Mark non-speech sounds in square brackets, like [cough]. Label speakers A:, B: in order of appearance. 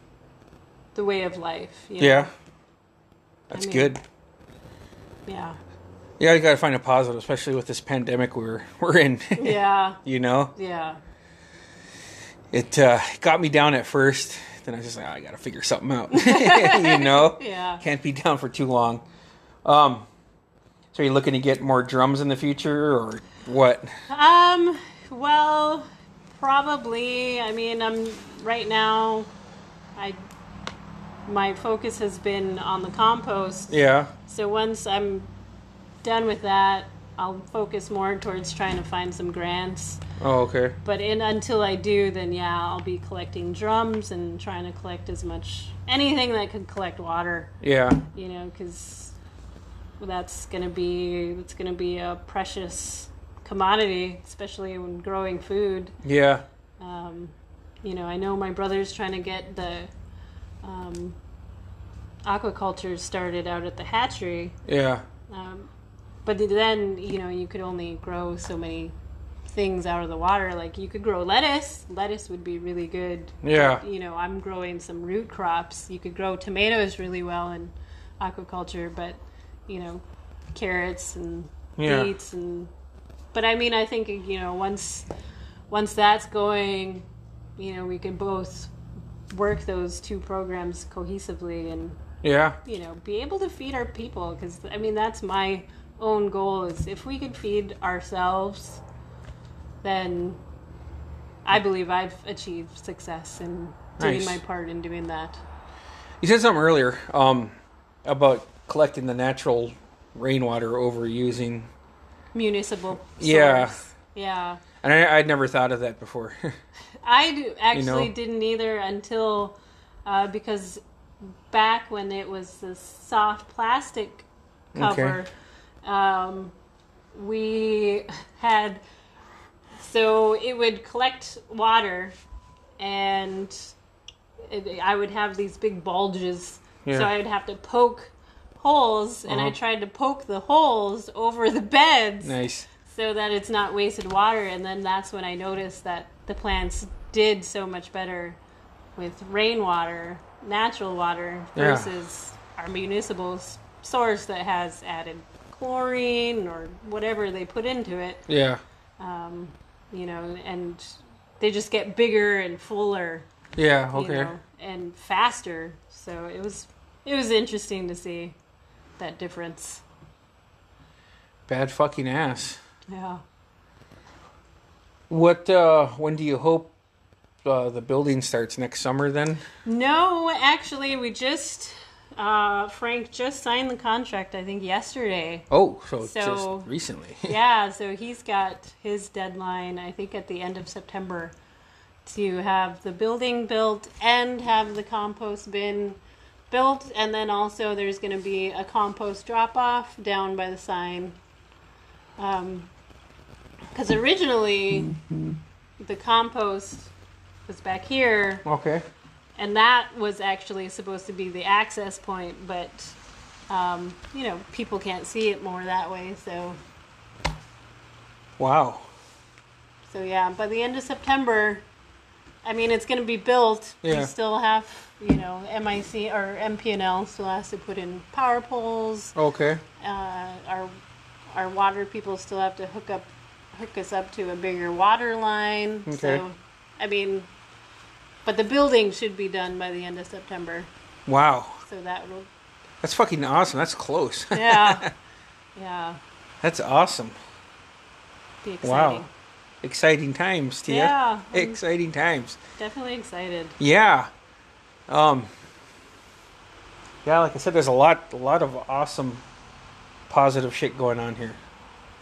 A: the way of life. you know?
B: Yeah, that's
A: mean-
B: good.
A: Yeah.
B: Yeah, you got to find a positive, especially with this pandemic we're we're in.
A: Yeah.
B: [laughs] you know,
A: Yeah.
B: it uh, got me down at first. Then I was just like, "Oh, I got to figure something
A: [laughs]
B: out. [laughs] you know,
A: Yeah.
B: can't be down for too long. Um, so you looking to get more drums in the future, or what?
A: Um, well, probably. I mean, I'm right now I my focus has been on the compost.
B: Yeah.
A: So once I'm done with that, I'll focus more towards trying to find some grants.
B: Oh, okay.
A: But in until I do, then yeah, I'll be collecting drums and trying to collect as much anything that could collect water,
B: Yeah.
A: you know, because that's gonna be that's gonna be a precious commodity, especially when growing food.
B: Yeah.
A: Um, you know, I know my brother's trying to get the um, aquaculture started out at the hatchery,
B: Yeah.
A: um, but then you know you could only grow so many things out of the water. Like you could grow lettuce. Lettuce would be really good.
B: Yeah.
A: You know, I'm growing some root crops. You could grow tomatoes really well in aquaculture, but you know, carrots and
B: Yeah.
A: beets and. But I mean, I think you know once once that's going, you know, we could both work those two programs cohesively and
B: Yeah.
A: you know be able to feed our people because i mean that's my own goal is if we could feed ourselves then i believe i've achieved success in doing
B: Nice.
A: my part in doing that
B: You said something earlier um, about collecting the natural rainwater over using,
A: municipal
B: Yeah.
A: source. yeah
B: and I, I'd never thought of that before. [laughs]
A: I do, actually
B: know?
A: didn't either until uh, because back when it was the soft plastic cover, um, we [laughs] had so it would collect water and it, I would have these big bulges, so
B: Yeah.
A: I would have to poke holes, and I
B: Uh-huh.
A: tried to poke the holes over the beds
B: nice.
A: so that it's not wasted water and then that's when i noticed that the plants did so much better with rainwater natural water
B: Yeah.
A: versus our municipal s- source that has added chlorine or whatever they put into it
B: Yeah.
A: um, you know and they just get bigger and fuller
B: Yeah.
A: you
B: Okay.
A: know and faster so it was it was interesting to see that difference
B: Bad fucking ass.
A: yeah
B: What? Uh, when do you hope uh, the building starts next summer? Then.
A: No, actually, we just uh, Frank just signed the contract. I think yesterday.
B: Oh, so,
A: So-
B: just recently. [laughs]
A: Yeah, so he's got his deadline. I think at the end of September to have the building built and have the compost bin built, and then also there's going to be a compost drop off down by the sign. Um, because originally the compost was back here
B: okay.
A: and that was actually supposed to be the access point, but um, you know people can't see it more that way. So,
B: Wow.
A: so yeah. By the end of September, I mean it's going to be built.
B: Yeah.
A: We still have you know MIC or MPNL still has to put in power poles.
B: Okay.
A: Uh, our our water people still have to hook up hook us up to a bigger water line.
B: Okay.
A: So, I mean, but the building should be done by the end of September.
B: Wow.
A: So that will
B: That's fucking awesome. That's close. [laughs]
A: yeah. Yeah.
B: That's awesome.
A: Be exciting.
B: Wow. Exciting times, Tia.
A: Yeah, I'm-
B: Exciting times.
A: Definitely excited.
B: Yeah. Um Yeah, like I said, there's a lot a lot of awesome positive shit going on here.